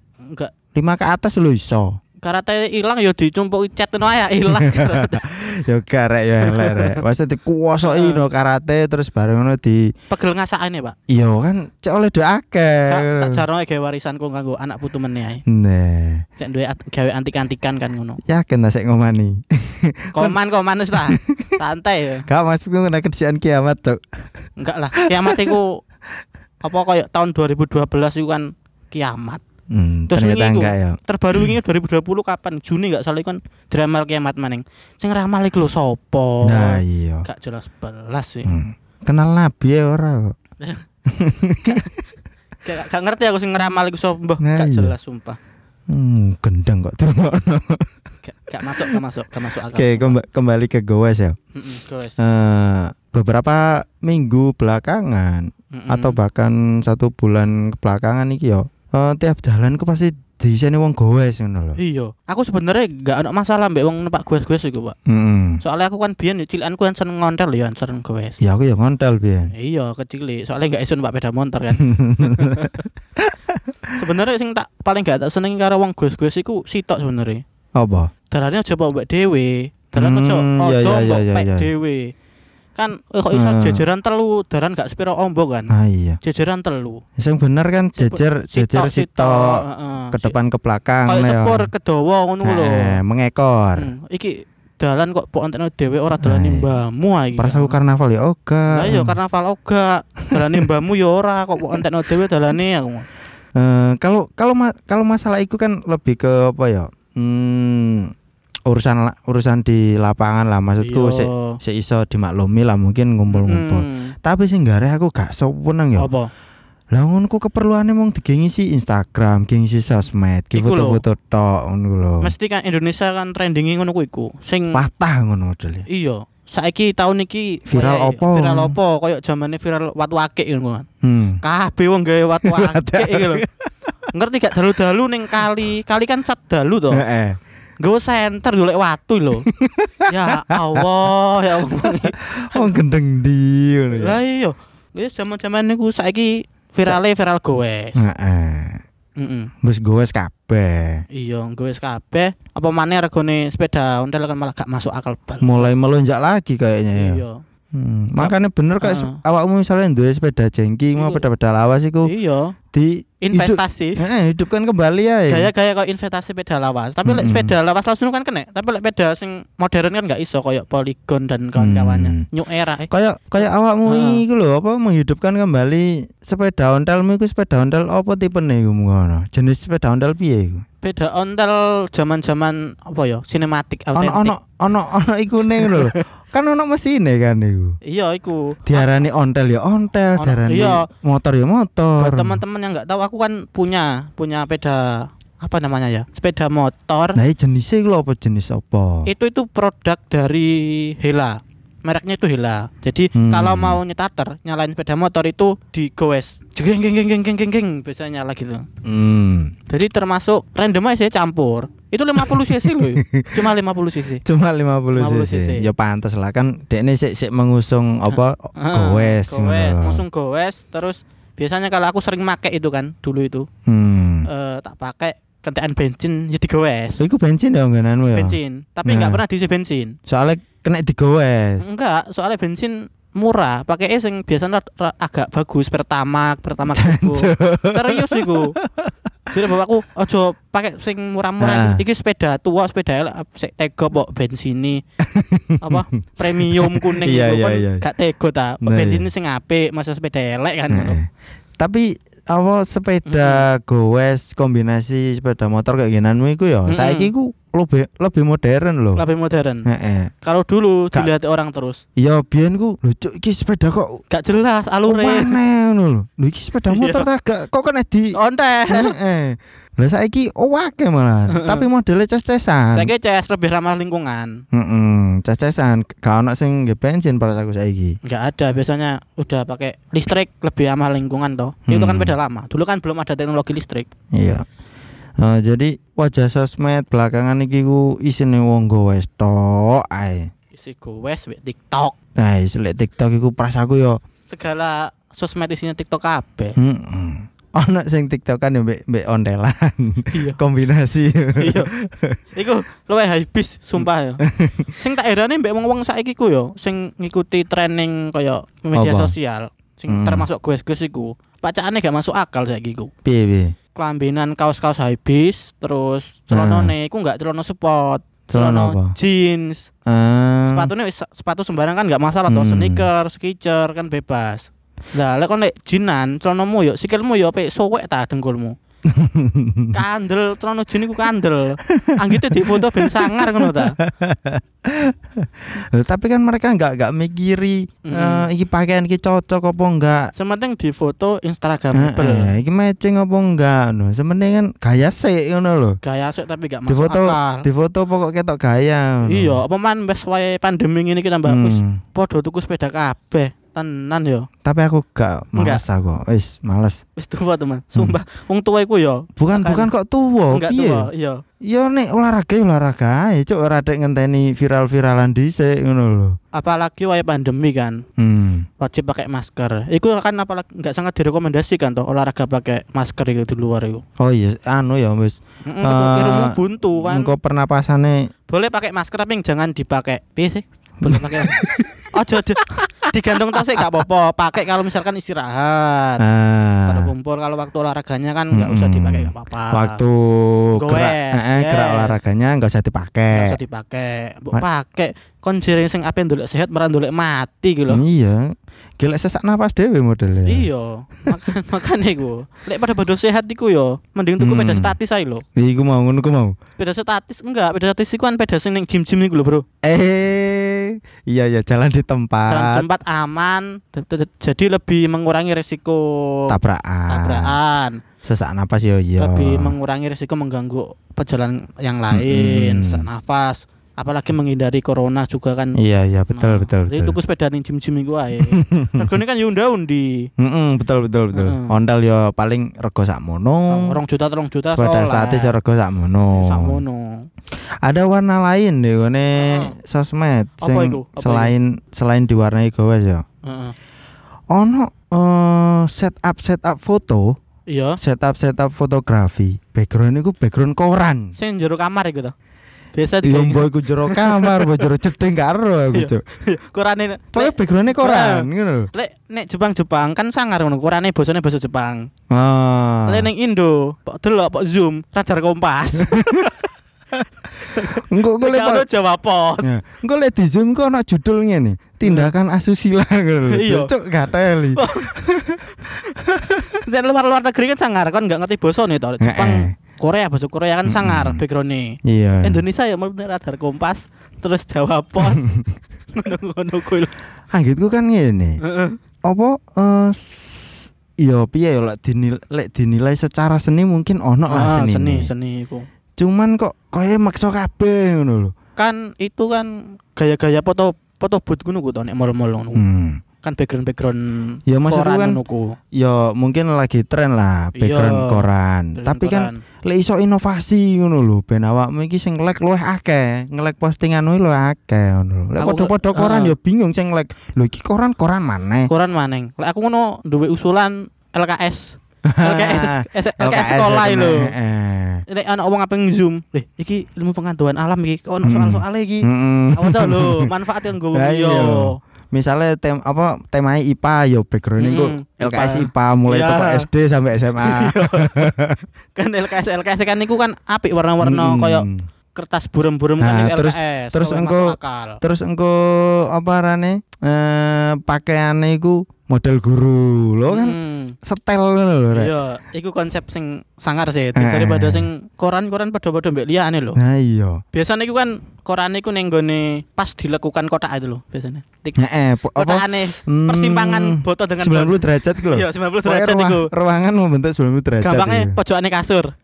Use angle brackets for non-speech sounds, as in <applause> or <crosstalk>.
enggak Lima ke atas lho <laughs> iso. karate ilang ya dicumpuk cat no ya ilang ya karek ya elek rek. Masa dikuwasoi no karate terus bareng ngono di pegel ngasakane pak iya kan cek oleh do akeh. Kak, tak jarno gawe warisanku kanggo anak putu meneh ae. Nah, Cek duwe at- gawe antik-antikan kan ngono. yakin ta sik ngomani. <laughs> Koman koman wis ta. Santai ya. Gak maksudku ngene kedisian kiamat, Cuk. Enggak lah. Kiamat iku apa koyo tahun 2012 itu kan kiamat. Hmm, Terus ternyata wingi iku- enggak ya. Terbaru ini 2020 kapan? Juni enggak salah iku kan drama kiamat maning. Sing ramal iku lho sapa? Nah, iya. Oh, Gak jelas belas sih. Hmm. Kenal nabi ya ora kok. Gak, gak ngerti aku sing ngeramal iku sapa. Mbah, Nah, Gak iya. jelas sumpah. Hmm, gendeng kok <laughs> dirungokno. Gak, gak masuk, gak masuk, gak masuk akal. Oke, kemba- kembali ke goes ya. Mm-mm, guys. Eh, beberapa minggu belakangan Mm-mm. atau bahkan satu bulan belakangan iki yo eh, tiap jalan ku pasti diiseni wong gowes ngono lho. Iya, aku sebenarnya gak ada masalah mbek wong numpak gue-gue iku, Pak. Mm-mm. Soalnya aku kan biyen cilikanku kan seneng ngontel ya, seneng gue. Ya aku ya ngontel biyen. Iya, kecil. Soalnya gak iso numpak peda motor <laughs> kan. sebenarnya sing tak paling gak tak seneng karo wong gue-gue iku sitok sebenarnya. Apa? Dalane aja mbok mbek dhewe. Dalan Hmm, aja iya, aja iya, mbok iya, mbek iya. dhewe. Kan eh, kok iso Ah. jajaran telu, dalan gak sepiro ombo kan. Ah iya. Jajaran telu. Sing bener kan jejer jejer sitok heeh. ke depan ke belakang Ah, Kayak ya. sepur kedawa ngono ku lho. Eh, mengekor. Hmm, iki dalan kok pok enteno dhewe ora Nah, dalane iya. mbamu ae. iki. Pas aku karnaval ya oga. Lah iya karnaval oga. Dalane mbamu ya ora kok pok enteno dhewe dalane aku. Eh, kalau kalau ma- kalau masalah itu kan lebih ke apa ya? Hmm, urusan la- urusan di lapangan lah maksudku Iya. sik sik iso dimaklumi lah mungkin ngumpul-ngumpul. Mm-mm. Tapi sing nggare aku gak seneng ya. Hmm. Apa? Lah ngono keperluane mung digengi si Instagram, gengsi sosmed, ki Iku lho. foto-foto tok ngono ku lho. Mesti kan Indonesia kan trendingi ngono ku iku. Sing Patah ngono modele. iya. Saiki tahun iki Viral kayak- apa? Viral opo? Kayak zamane viral watu akik ngono kan. Hmm. Kabeh wong gawe watu Watu akik iki lho. Ngerti gak dalu-dalu ning kali. Kali kan cat dalu to. Heeh. Gue senter golek watu lho. ya Allah, ya Allah. iya. Wong Oh, gendeng di ngono ya. Lah iya. Wis zaman-zaman niku saiki virale viral goes. Heeh. Heeh. wis gowes kabeh. Iya, nggo wis kabeh. Apa maneh regane sepeda ontel kan malah gak masuk akal bal. Mulai melonjak lagi kayaknya ya. Iya. Hmm, makanya bener kayak Heeh. awakmu misalnya duwe sepeda jengking mau Iku- sepeda lawas iku Iya, di investasi. eh, hidupkan kembali ya. Gaya-gaya kok investasi sepeda lawas. Tapi Mm-mm. lek sepeda lawas langsung kan kena. Tapi lek sepeda sing modern kan gak iso koyo Polygon dan kawan-kawannya. Hmm. New era. Eh. Kayak kayak awakmu Heeh. iku lho apa menghidupkan kembali sepeda ontelmu iku sepeda ontel apa tipene iku ngono? Jenis sepeda ontel piye iku? Sepeda ontel zaman-zaman apa ya? Sinematik Ono ono autentik. ono ono ikune <laughs> lho. Kan ono mesine kan iku. Iya, iku. Diarani ontel ya ontel, Ono- diarani iya. motor ya motor. Buat teman-teman yang nggak tahu, aku kan punya punya sepeda apa namanya ya? Sepeda motor. Nah, iki jenise iku lho apa jenis apa? Itu itu produk dari Hela. Mereknya itu Hela. Jadi Hmm. kalau mau nyetater, nyalain sepeda motor itu digowes. Jeng jeng jeng jeng jeng jeng jeng biasanya nyala gitu. Hmm. Jadi termasuk randomize campur. Itu 50 cc loh. Cuma 50 cc. <laughs> Cuma 50 cc. 50 cc. Ya pantes lah kan dekne sik sik mengusung apa Ah, gowes ngono. Gowes, langsung gowes terus biasanya kalau aku sering make itu kan dulu itu Hmm. eh, tak pakai kentekan bensin ya digowes. Iku bensin ya nggonanmu ya. Bensin, tapi Nah. nggak pernah diisi bensin. Soalnya kena digowes. Enggak, soalnya bensin murah. Pakai E sing biasanya ra- ra- agak bagus pertama, <laughs> pertama Jancuk. Serius iku. Jadi bapakku ojo pakai sing Ah. murah-murah. Iki sepeda tua, sepeda elek sik tega kok <laughs> bensini. apa premium kuning Iya, iku iya, kan iya. gak tega ta. Nah, Bensinnya sing apik, masa sepeda elek kan ngono. Heeh. Tapi apa sepeda gowes kombinasi sepeda motor kayak ginanmu iku ya. Mm-mm. Saiki iku lebih lebih modern loh. Lebih modern. Heeh. Kalau dulu Gak- dilihat orang terus, Ya biyen ku lho Cuk, iki sepeda kok gak jelas alure. aneh ngono lho. Lho iki sepeda <laughs> Iya. Oh. motor ta gak kok kena di Onte. Heeh. Lah saiki owake malah, tapi modelnya ces-cesan. Saya CS lebih ramah lingkungan. Heeh, ces-cesan. Gak ono sing nggih bensin para aku saiki. nggak ada biasanya udah pakai listrik lebih ramah lingkungan toh itu kan Hmm. beda lama dulu kan belum ada teknologi listrik Iya. Eh, jadi wajah sosmed belakangan iki ku isine wong gowes tok ae. isi gowes wek tiktok Nah, selek TikTok iku prasaku yo. segala sosmed isinya tiktok <laughs> kabeh Heeh. Ono sing TikTokan yo mbek mbek ondelan. iya <laughs> Kombinasi. iya iku luwe habis <laughs> sumpah ya sing tak herane mbek wong-wong saiki ku yo sing ngikuti training kaya media Apa? sosial sing Hmm. termasuk gowes-gowes iku pacakane gak masuk akal saiki ku Piye piye? kelambinan kaos-kaos habis terus Nah. celonone iku gak celono sport Celana apa? jeans Eh, sepatunya wis- sepatu sembarang kan nggak masalah toh Hmm. sneaker skitcher kan bebas lah lek kon lek jinan celanamu yo sikilmu yo apik sowek ta dengkulmu <laughs> kandel celana jin iku kandel anggite di foto ben sangar ngono ta eh, tapi kan mereka nggak nggak mikiri eh Mm. iki pakaian iki cocok apa enggak sementing di foto instagramable Heeh, iki matching apa enggak no. Sementing kan gaya sik ngono lho. gaya asik tapi gak Di masuk foto- akal Di foto pokok ketok gaya ngono. iya apa man wis wae pandemi ngene iki tambah wis Hmm. padha tuku sepeda kabeh tenan yo Tapi aku gak Enggak. males aku. Wis, males. wis tua teman sumpah wong tua iku yo Bukan Makan. bukan kok tuwa, enggak Hmm. tua Oh, piye? iya Ya nek olahraga ya olahraga ae, cuk ora dek ngenteni viral-viralan dhisik ngono lho. apalagi wae pandemi kan Hmm. wajib pakai masker. Itu kan apalagi nggak sangat direkomendasikan toh olahraga pakai masker itu di luar itu. Oh iya, anu ya wis. Mm Eh, uh, buntu kan. Engko pernapasane Boleh pakai masker tapi jangan dipakai. Piye sih? Boleh <laughs> pakai. Ojo di- digantung tas sih nggak apa-apa. Pakai kalau misalkan eh, istirahat. Kalau ah, kumpul kalau waktu olahraganya kan nggak usah Mm-mm. dipakai nggak apa-apa. waktu Gowes, gerak, eh, gerak yes. olahraganya enggak usah nggak dipakai. usah dipakai. Mbok Ma- pakai kon jering sing ape ndolek sehat malah ndolek mati gitu loh. Iya. Gila sesak napas dhewe modelnya. Iya, makan makane iku. Lek pada bodo sehat iku yo, mending tuku sepeda Hmm. statis ae lho. Iku mau ngono ku mau. Beda statis enggak, beda statis itu kan beda sing ning gym-gym iku lho, Bro. Eh, iya ya jalan di Jalan tempat tempat aman, d- d- d- jadi lebih mengurangi resiko tabrakan. tabrakan, Sesak napas yo yo. lebih mengurangi resiko mengganggu pejalan yang lain, Mm-mm. sesak nafas, apalagi menghindari corona juga kan. Iya iya betul Nah, betul Jadi betul. tuku sepeda ning gym-gym iku <laughs> ae. Regane kan yo undi Mm-mm, betul betul betul. Mm. Ondal yo paling rego sakmono. 2 juta 3 juta Hmm. Ya, Sepeda soalnya. statis yo rego sakmono. Sakmono. Ada warna lain deh ngene sosmed Apa sing iku? Apa selain selain ya. diwarnai gowes yo. Heeh. Ono eh, setup setup foto Iya. setup setup fotografi background itu background koran Sing jero kamar iku to. Biasa Iya digawe boy ku jero kamar boy jero cedeng karo aku Iya. cuk kurane. pokoknya backgroundnya koran ngono lho. Lek nek Jepang-Jepang kan sangar ngono, kurane basane basa Jepang. ah Lek ning Indo, pok delok pok zoom, radar <laughs> kompas. engko engko lek Kalau Jawa <laughs> pos. Ya, engko lek di zoom kok ana judul ngene tindakan asusila ngono Iya. lho cuk gak teli Jan luar-luar negeri kan sangar kan nggak ngerti basa nih to. Lek Jepang, Korea, basa Korea kan sangar Mm-mm. background-e. iya Indonesia ya mlebu radar kompas, terus Jawa pos. <laughs> Ngono-ngono kuwi. lho. anggitku kan ngene Heeh. apa eh s- Iya piye ya lek dinilai, lek dinilai secara seni mungkin ono Ah, lah seni. seni, seni iku. Cuman kok koyo maksa kabeh ngono lho. kan itu kan gaya-gaya foto foto booth ngono ku to nek mall-mall ngono. Hmm. Kan background-background Ya maksudku koran kan ngono ku. ya mungkin lagi tren lah background koran. Iya. Background Tapi kan koran. lek iso inovasi ngono lho ben awakmu iki sing like luwih akeh, nge-like postingan luwih akeh ngono lho. Lek Aku nge- padha-padha koran Ah. ya bingung sing like lho iki koran koran <laughs> maneh. koran maneng. Lek aku ngono duwe usulan <laughs> LKS. LKS S- LKS sekolah ya lho. kena, eh. Nek ana wong apa zoom, leh iki ilmu pengetahuan alam iki kok ono Mm. soal-soal iki. Mm-mm. Aku <laughs> tau lho, manfaat yang gue Lah iya. yo. Misalnya tem apa temanya IPA yo background iku Mm, LKS IPA. IPA mulai Iya. toko SD sampai SMA. <laughs> Kan LKS LKS kan niku kan apik warna-warna Mm-mm. koyo kertas burem-burem Hmm. kan Nah, niku terus- LKS. terus koyo engko- masuk akal. Terus engko apa arane? Eh pakaiane iku model guru. Lo kan Mm. setel ngono lho. Rek. Iya, iku konsep sing sangar sih Eh. daripada sing koran-koran padha-padha mbek liyane lho. Nah iya. Biasanya iku kan koran iku ning nggone pas dilekukan kotak itu lho biasanya. Tik Heeh, Nah, eh, po- apa? kotakane Hmm, persimpangan boto dengan 90 derajat ku lho. Iya, 90 Pokoknya derajat ruang- iku. Ruangan membentuk 90 derajat. iya. Gampangnya iku. pojokane kasur.